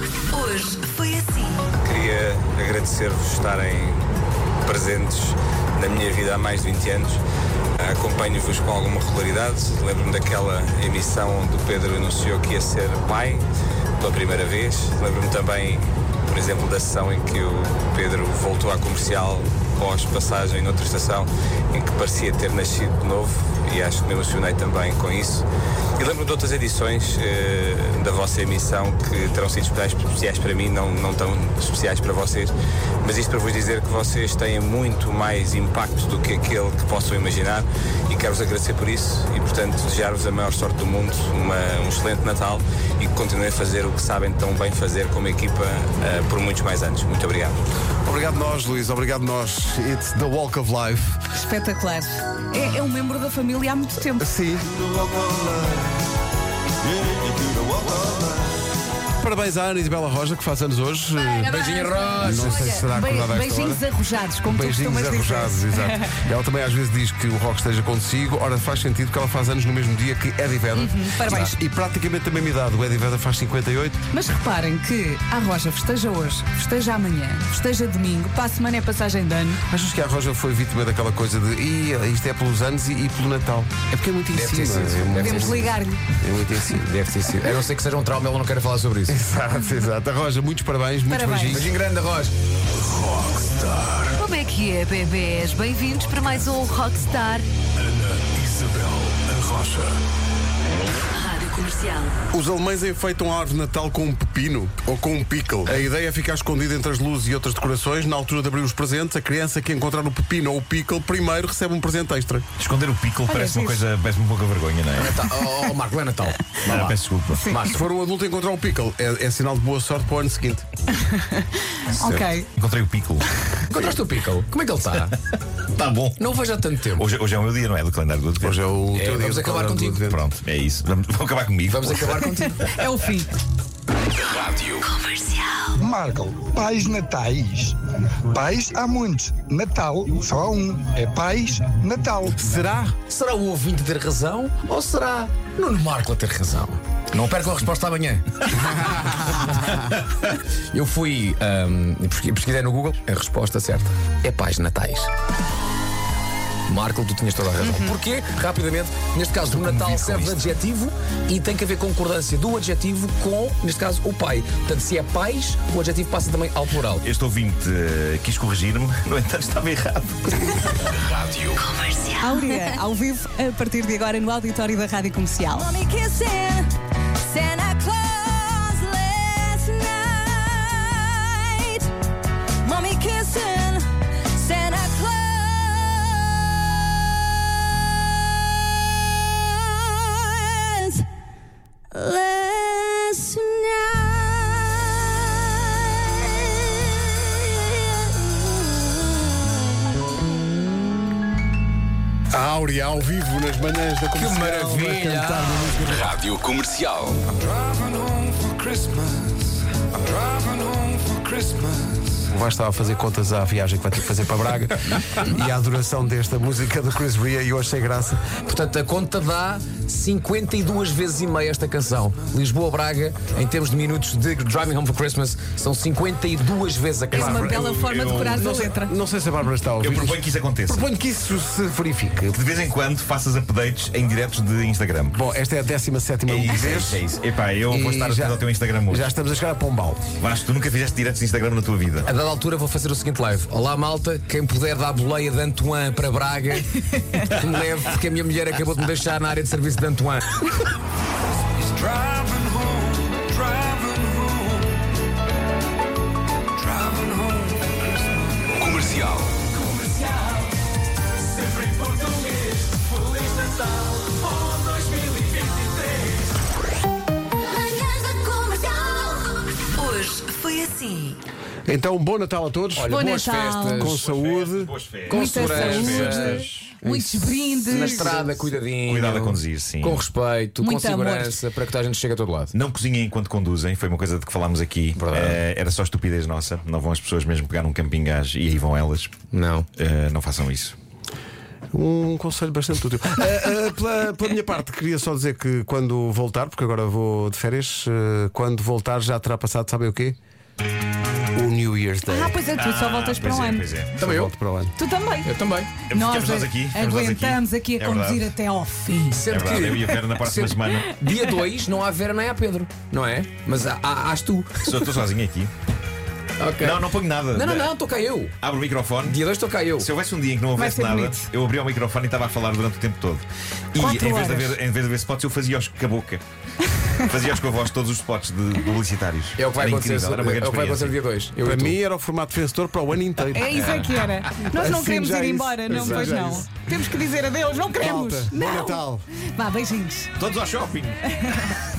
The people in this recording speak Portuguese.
assim. agradecer-vos estarem presentes na minha vida há mais de 20 anos. Acompanho-vos com alguma regularidade. Lembro-me daquela emissão onde o Pedro anunciou que ia ser pai pela primeira vez. Lembro-me também, por exemplo, da sessão em que o Pedro voltou à comercial pós-passagem noutra estação em que parecia ter nascido de novo e acho que me emocionei também com isso. E lembro-me de outras edições eh, da vossa emissão que terão sido especiais, especiais para mim, não, não tão especiais para vocês, mas isto para vos dizer que vocês têm muito mais impacto do que aquele que possam imaginar e quero-vos agradecer por isso e, portanto, desejar-vos a maior sorte do mundo, uma, um excelente Natal e que continuem a fazer o que sabem tão bem fazer como equipa eh, por muitos mais anos. Muito obrigado. Obrigado nós, Luís. Obrigado nós. It's the Walk of Life. Espetacular. É, é um membro da família há muito tempo. Sim. Parabéns à Ana Isabela Roja, que faz anos hoje. Beijinho Não sei se será acordada a esta Beijinhos hora. arrojados, como tu Beijinhos costumas dizer. arrojados, exato. Ela também às vezes diz que o rock esteja consigo. Ora, faz sentido que ela faz anos no mesmo dia que Eddie Vedder. Uhum, parabéns. E, e praticamente da mesma idade. O Eddie Vedder faz 58. Mas reparem que a Roja festeja hoje, festeja amanhã, festeja domingo, para a semana é passagem de ano. Achas que a Roja foi vítima daquela coisa de "Ih, isto é pelos anos e, e pelo Natal? É porque é muito em Deve cima. ter sido, É muito- deve ter Podemos sido. ligar-lhe. é muito em cima. Deve ter sido. A não ser que seja um trauma, ele não quer falar sobre isso. Exato, exato. A Roja, muitos parabéns, muitos Parabéns. beijinhos. Beijinho grande, Rocha. Como é que é, bebês? Bem-vindos para mais um Rockstar. Rádio Comercial. Os alemães enfeitam a árvore de Natal com um pepino ou com um pickle. A ideia é ficar escondida entre as luzes e outras decorações. Na altura de abrir os presentes, a criança que encontrar o pepino ou o pickle primeiro recebe um presente extra. Esconder o pickle parece uma isso. coisa, parece uma pouca vergonha, não é? Natal. Oh, oh, Marco, não é Natal. Vá Ah, lá. peço desculpa. Se for um adulto encontrar o pickle, é, é sinal de boa sorte para o ano seguinte. Ok. Encontrei o pickle. Encontraste o Pickle? Como é que ele está? Tá bom. Não o vejo há tanto tempo. Hoje, hoje é o meu dia, não é? Do calendário do Advento. Hoje é o É, teu dia vamos de acabar calor do contigo. advento. Pronto, é isso. Vamos, vão acabar comigo. Vamos acabar contigo. É o fim. Marco, pais natais. Pais há muitos. Natal, só há um. É pais Natal. Será? Será o ouvinte ter razão ou será Nuno Marco a ter razão? Não percam a resposta amanhã. Eu fui, ahm, pesqui- pesquisei no Google, a resposta certa é pais natais. Marco, tu tinhas toda a razão. Uhum. Porquê? Rapidamente, neste caso, o Natal serve de adjetivo e tem que haver concordância do adjetivo com, neste caso, o pai. Portanto, se é pais, o adjetivo passa também ao plural. Este ouvinte eh, quis corrigir-me, no entanto estava errado. Áurea, ao vivo, a partir de agora no auditório da Rádio Comercial. A Áurea ao vivo nas manhãs da comercial. maravilha! a cantar uma música. Rádio Comercial. Vai estar a fazer contas à viagem que vai ter que fazer para Braga e à duração desta música do Chris Ria e hoje sem graça. Portanto, a conta dá 52 vezes e meia esta canção. Lisboa-Braga, em termos de minutos de Driving Home for Christmas, são 52 vezes a É uma canção. bela forma de curar a letra. Não sei se a Bárbara está a ouvir. Eu proponho que isso aconteça. Proponho que isso se verifique. De vez em quando faças updates em diretos de Instagram. Bom, esta é a 17 É isso, é vez. isso, é isso. Epá, eu E vou estar já- atento ao teu Instagram hoje. Já estamos a chegar a Pombal. Vasco, tu nunca fizeste diretos de Instagram na tua vida. A dada altura vou fazer o seguinte live. Olá malta, quem puder dar a boleia de Antoine para Braga, que me leve, porque a minha mulher acabou de me deixar na área de serviço de Antoine. Comercial. Manhãs da Comercial. Hoje foi assim. Então, bom Natal a todos. Olha, Bom boas Natal. festas. com saúde. Boas férias. Com Muita segurança. saúde, muitos brindes. Na estrada, cuidadinho. Cuidado a conduzir, sim. Com respeito, Muito com segurança, para que a gente chegue a todo lado. Não cozinhem enquanto conduzem, foi uma coisa de que falámos aqui. Verdade. Eh, era só estupidez nossa. Não vão as pessoas mesmo pegar um camping gás e aí vão elas. Não. Eh, não façam isso. Um conselho bastante útil. Ah, ah, pela, pela minha parte, queria só dizer que quando voltar, porque eh, agora vou de férias, ah, quando voltar já terá passado, sabem o quê? O New Year's Day. Ah, pois é, tu só voltas para pois um é, ano. Pois é. Também eu. Volto para o ano. Tu também. Eu também. Ficamos É nós aqui, ficamos nós aqui. aguentamos aqui, É a conduzir verdade. até ao fim. É Sendo verdade, eu ia que. ver na próxima Sim. semana. Dia 2 não há Vera nem há Pedro, não é? Mas há, há, hás tu. Só estou sozinho aqui. Ok. Não, não ponho nada. Não, não, não, estou cá eu. Abro o microfone. Dia 2 estou cá eu. Se houvesse um dia em que não Vai houvesse ser nada, bonito. eu abria o microfone e estava a falar durante o tempo todo. E Quatro em vez, de horas. haver, em vez de haver spots, eu fazia-os com a boca. Fazia-os com a voz todos os spots de publicitários. É o que vai Era acontecer. incrível, era uma É grande o que vai acontecer experiência. dia 2. Para mim era o formato vencedor para o ano inteiro. É isso é que era. Nós não Assim queremos já ir é isso. embora, não, Assim pois já é não. isso. Temos que dizer adeus, não queremos. Malta, não. Bom Natal. Vá, beijinhos. Todos ao shopping!